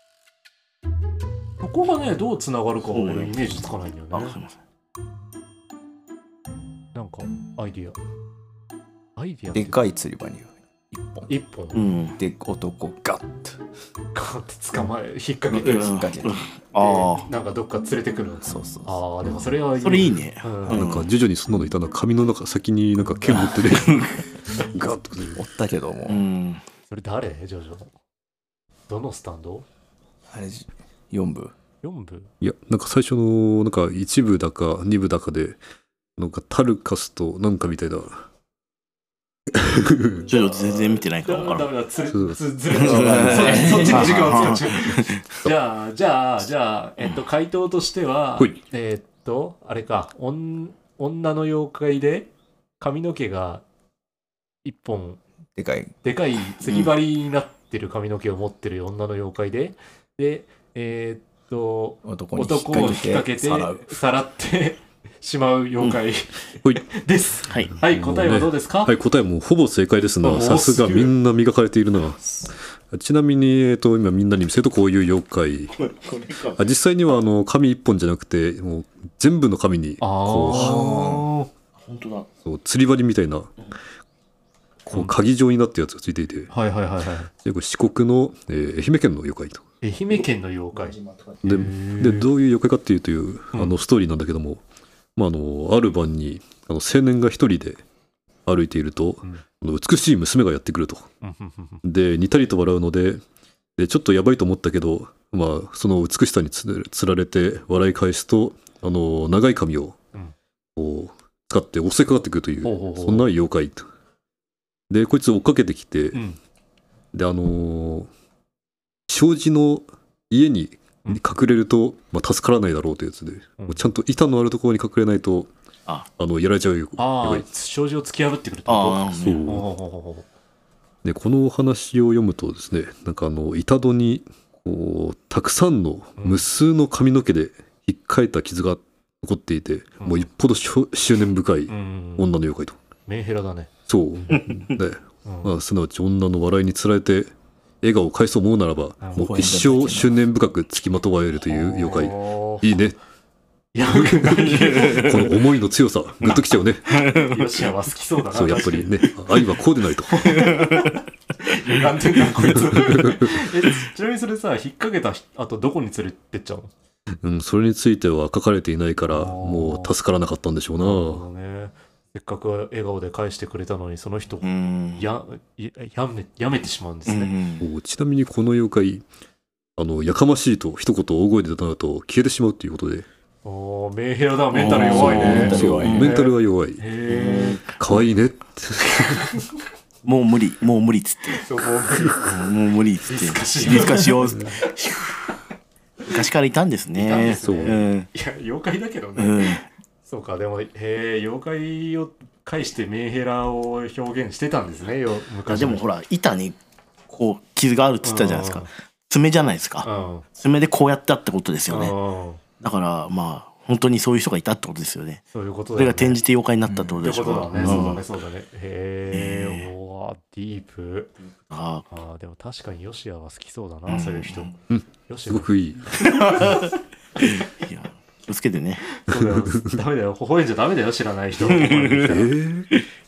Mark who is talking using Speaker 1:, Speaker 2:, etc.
Speaker 1: ここがねどうつながるかが俺イメージつかないんだ
Speaker 2: あ
Speaker 1: よ
Speaker 2: す
Speaker 1: ね
Speaker 2: いません
Speaker 1: なんかアイディアアイディアって
Speaker 3: でかい釣り針を一本
Speaker 1: 一本
Speaker 2: うん
Speaker 3: で男ガッと
Speaker 1: ガーンって捕まえ引っ掛けて、
Speaker 2: うん
Speaker 3: 引っ掛けて
Speaker 2: ああ
Speaker 1: なんかどっか連れてくる
Speaker 3: そうそうそう
Speaker 1: ああでもそれはいい
Speaker 2: それいいね
Speaker 1: うん
Speaker 2: うん
Speaker 4: なんか徐々にそんなのいたな髪の中先になんか剣持ってねガッとくる
Speaker 3: おったけども、
Speaker 2: うん
Speaker 1: それ誰ジョジョどのスタンド
Speaker 3: あれ4部
Speaker 1: 4部
Speaker 4: いやなんか最初のなんか1部だか2部だかでなんかタルカスとなんかみたいな
Speaker 2: ちょっと全然見てないから分からん
Speaker 1: メだ、つ
Speaker 4: そう
Speaker 1: つずれてしまうそそっちに時間を使っちゃう。じゃあ、じゃあ、じゃあ、えっと、回答としては
Speaker 4: ほい、
Speaker 1: えっと、あれか、おん女の妖怪で髪の毛が一本、
Speaker 3: でかい
Speaker 1: でかい釣り針になってる髪の毛を持ってる女の妖怪で、で、えっと、
Speaker 3: 男に引っ
Speaker 1: 男を引っ掛
Speaker 3: 掛
Speaker 1: け
Speaker 3: け
Speaker 1: て
Speaker 3: てさらう、
Speaker 1: さらってしまう妖怪
Speaker 4: ほい
Speaker 1: です。
Speaker 2: はい
Speaker 1: はい、答えはどうですか
Speaker 4: はい、答えもほぼ正解です
Speaker 1: お
Speaker 4: な。
Speaker 1: ー
Speaker 4: さすがみんな磨かれているな。ちなみに、えっ、と、今みんなに見せるとこういう妖怪。あ実際には、あの、紙一本じゃなくて、もう全部の紙に、こ
Speaker 1: あ
Speaker 2: 本当だ
Speaker 4: う、そう釣り針みたいな、こう、鍵状になってるやつがついていて、
Speaker 1: あ。はいはいはいはい。
Speaker 4: でこれ四国の、えー愛媛県の妖怪と。
Speaker 1: 愛媛県の妖怪。
Speaker 4: で
Speaker 1: ー
Speaker 4: でどういう妖怪かっていうというあのストーリーなんだけども、まあ、あのある晩にあの青年が一人で歩いていると、
Speaker 1: ん
Speaker 4: あの美しい娘がやってくるとで似たりと笑うのででちょっとやばいと思ったけど、まあ、その美しさにつつられて笑い返すとあの長い髪を
Speaker 1: うん
Speaker 4: こう使って襲いかかってくるという
Speaker 1: ほうほうほう
Speaker 4: そんな妖怪とでこいつ追っかけてきて、
Speaker 1: うん
Speaker 4: であのー障子の家に
Speaker 1: うん
Speaker 4: に隠れると、まあ、助からないだろうというやつで、
Speaker 1: うん
Speaker 4: もうちゃんと板のあるところに隠れないと
Speaker 2: あ
Speaker 4: あのやられちゃうよ
Speaker 1: あ
Speaker 4: やば
Speaker 1: あ
Speaker 4: い、
Speaker 1: 障子を突き破ってくるって
Speaker 2: あ
Speaker 1: こ
Speaker 2: あ、
Speaker 4: そ
Speaker 2: そうう。
Speaker 1: とほうほうほうほう
Speaker 4: でこのお話を読むとですねなんかあの板戸にこうたくさんの無数の髪の毛で引っかいた傷が残っていて、
Speaker 1: うん
Speaker 4: もう一歩どしょ執念深い
Speaker 1: うん
Speaker 4: 女の妖怪と、
Speaker 1: メンヘラだね。
Speaker 4: そうね、
Speaker 1: うん
Speaker 4: まあ、すなわち女の笑いにつられて笑顔を返そう思うならば
Speaker 1: あ
Speaker 4: もう一生執念深くつきまとわれるという妖怪
Speaker 1: おー
Speaker 4: いいねこ
Speaker 1: いや、い
Speaker 4: の思いの強さグッときち ゃうね
Speaker 1: やヨシアは好きそうだな。
Speaker 4: そうやっぱりね愛はこうで ないと
Speaker 1: 確かに。なんていうかこいつえちなみにそれさ、引っ掛けた後どこに連れてっちゃうの
Speaker 4: うん、それについては書かれていないから、
Speaker 1: あー
Speaker 4: もう助からなかったんでしょう
Speaker 1: なる
Speaker 4: な。
Speaker 1: ほどね。せっかく笑顔で返してくれたのに、その人を
Speaker 2: うん。
Speaker 1: や、ややめ、やめてしまうんで
Speaker 2: う
Speaker 1: すね。
Speaker 2: ん。
Speaker 4: おちなみにこの妖怪、あの、やかましいと一言大声で唱うと消えてしまうということで、
Speaker 1: おおメンヘラだ、メンタル弱い
Speaker 2: あー
Speaker 1: ね
Speaker 2: メン。タル
Speaker 4: そう
Speaker 2: 弱いね
Speaker 4: メンタルは弱い。
Speaker 1: へ
Speaker 4: 可愛いねって。
Speaker 2: もう無理、もう無理っつって。
Speaker 1: え。そう
Speaker 2: うんもう無理っつって。
Speaker 1: リスカしよう
Speaker 2: リスカしよう。 昔からいたんです
Speaker 1: いたんで
Speaker 2: ね。
Speaker 1: すね
Speaker 2: うん。
Speaker 1: いや、妖怪だけどね。
Speaker 2: うん。
Speaker 1: そうか、でも、へえ、妖怪を介してメンヘラを表現してたんですね、よ
Speaker 2: あ
Speaker 1: 昔
Speaker 2: で
Speaker 1: の
Speaker 2: もほら、板に、こう、傷があるっつったじゃないです
Speaker 1: う
Speaker 2: か
Speaker 1: ん。
Speaker 2: 爪じゃないですか。
Speaker 1: うん。
Speaker 2: 爪でこうやったってことですよね。
Speaker 1: うん
Speaker 2: だから、まあ、本当にそういう人がいたってことですよね。
Speaker 1: そういうこと
Speaker 2: そ
Speaker 1: だ
Speaker 2: れ
Speaker 1: よ
Speaker 2: が
Speaker 1: ね。
Speaker 2: 転じて妖怪になったってこと
Speaker 1: っ
Speaker 2: で
Speaker 1: て
Speaker 2: しょ。
Speaker 1: ことだね、
Speaker 2: ん
Speaker 1: そうだね、そうだね。へえ、うわ、ディープ。
Speaker 2: あ
Speaker 1: あーでも確かにヨシアは好きそうだな、そういう人。
Speaker 4: うん
Speaker 1: ヨ
Speaker 4: す
Speaker 1: シア
Speaker 4: ごくいい。
Speaker 2: ーいや気をつけてね。
Speaker 1: そうだよダメだよ、微笑んじゃダメだよ、知ら ない人。ここまで来
Speaker 4: え
Speaker 1: たら
Speaker 4: ー、